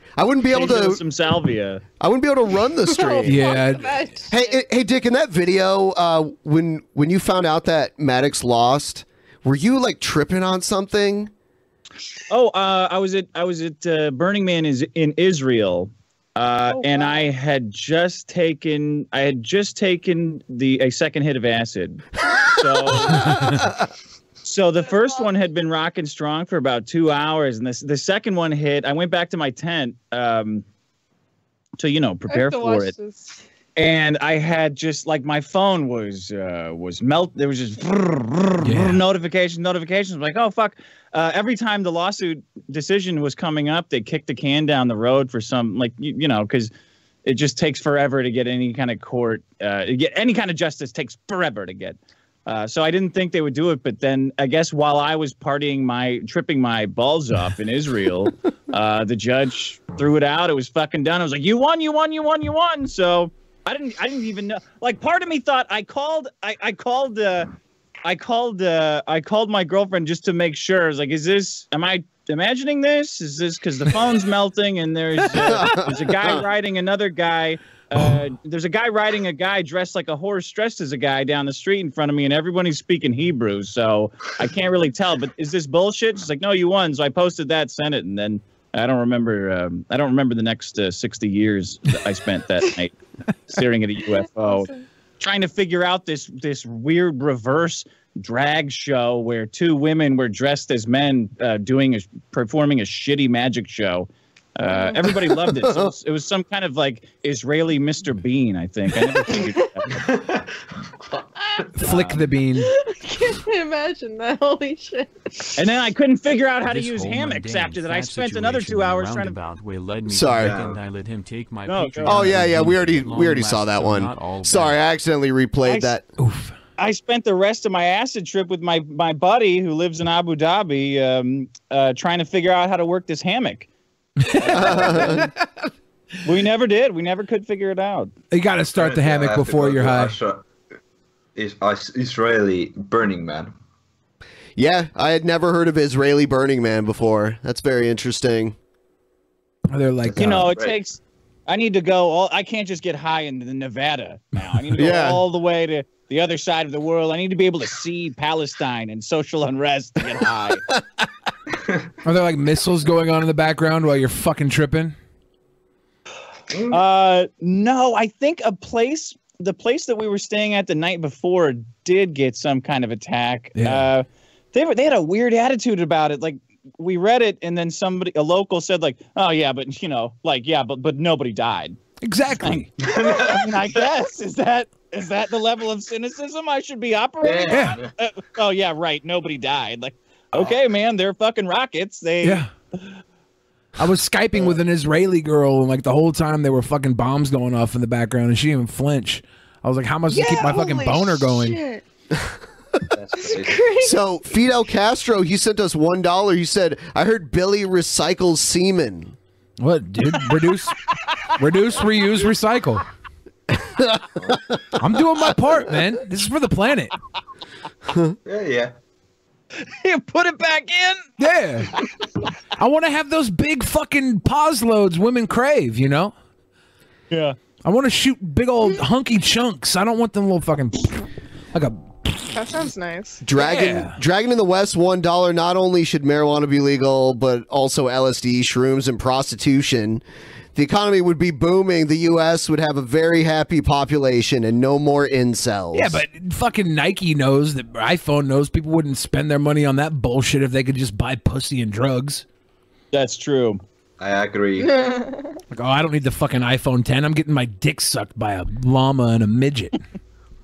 I wouldn't be able Change it to. with some salvia. I wouldn't be able to run the stream. Yeah. Hey, hey, hey, Dick. In that video, uh, when when you found out that Maddox lost, were you like tripping on something? Oh, uh, I was at I was at uh, Burning Man is in Israel, uh, and I had just taken I had just taken the a second hit of acid. So, so the first one had been rocking strong for about two hours, and this the second one hit. I went back to my tent um, to you know I prepare have to watch for it this. and I had just like my phone was uh, was melt. There was just brrr, brrr, brrr, notifications, notifications. I'm like, oh fuck! Uh, every time the lawsuit decision was coming up, they kicked the can down the road for some like you, you know because it just takes forever to get any kind of court. Uh, to get any kind of justice takes forever to get. Uh, so I didn't think they would do it, but then I guess while I was partying my tripping my balls off in Israel, uh, the judge threw it out. It was fucking done. I was like, "You won, you won, you won, you won." So I didn't, I didn't even know. Like, part of me thought I called, I, I called, uh, I called, uh, I called my girlfriend just to make sure. I was like, "Is this? Am I imagining this? Is this because the phone's melting and there's uh, there's a guy riding another guy." Uh, there's a guy riding a guy dressed like a horse, dressed as a guy down the street in front of me, and everybody's speaking Hebrew, so I can't really tell. But is this bullshit? She's like, no, you won. So I posted that, sent it, and then I don't remember. Um, I don't remember the next uh, 60 years that I spent that night staring at a UFO, trying to figure out this this weird reverse drag show where two women were dressed as men uh, doing a, performing a shitty magic show. Uh, everybody loved it. So it was- it was some kind of like Israeli Mr. Bean, I think. I never figured Flick the bean. I can't imagine that. Holy shit. And then I couldn't figure out how to This use whole hammocks mundane after that. I fat spent another situation two hours in a trying to. roundabout way led me to Sorry. think and I let him take my No, Patreon Oh yeah, with yeah. him We to already the we already saw long that last, so not one. all Sorry, I accidentally Nice. replayed that. I spent the rest of my acid trip with my my buddy who lives in Abu Dhabi, um, uh, trying to figure out how to work this hammock. we never did. We never could figure it out. You got to start the Yeah, I hammock have to before go you're to high. Asha- Is Is- Israeli Burning Man. Yeah, I had never heard of Israeli Burning Man before. That's very interesting. They're like, You know, it takes. I need to go all. I can't just get high in the Nevada now. I need to go Yeah. all the way to the other side of the world. I need to be able to see Palestine and social unrest to get high. Are there like missiles going on in the background while you're fucking tripping? Mm. Uh, no, I think a place, the place that we were staying at the night before, did get some kind of attack. Uh, they were, they had a weird attitude about it. Like we read it, and then somebody, a local, said like, "Oh yeah, but you know, like yeah, but but nobody died." Exactly. I, mean, I guess is that is that the level of cynicism I should be operating? Yeah. at? Uh, oh yeah, right. Nobody died. Like, okay, man, they're fucking rockets. They Yeah. I was skyping with an Israeli girl, and like the whole time there were fucking bombs going off in the background, and she didn't even flinch. I was like, "How am I supposed to keep my fucking boner going?" So Fidel Castro, he sent us one dollar. He said, "I heard Billy recycles semen." What, dude? Reduce, reduce, reuse, recycle. I'm doing my part, man. This is for the planet. Yeah, yeah. You put it back in. Yeah. I want to have those big fucking pause loads women crave, you know? Yeah. I want to shoot big old hunky chunks. I don't want them little fucking like a That sounds nice. Dragon Yeah. Dragon in the West one dollar. Not only should marijuana be legal, but also LSD, shrooms, and prostitution. The economy would be booming. The U.S. would have a very happy population and no more incels. Yeah, but fucking Nike knows that iPhone knows people wouldn't spend their money on that bullshit if they could just buy pussy and drugs. That's true. I agree. Like, oh, I don't need the fucking iPhone 10. I'm getting my dick sucked by a llama and a midget.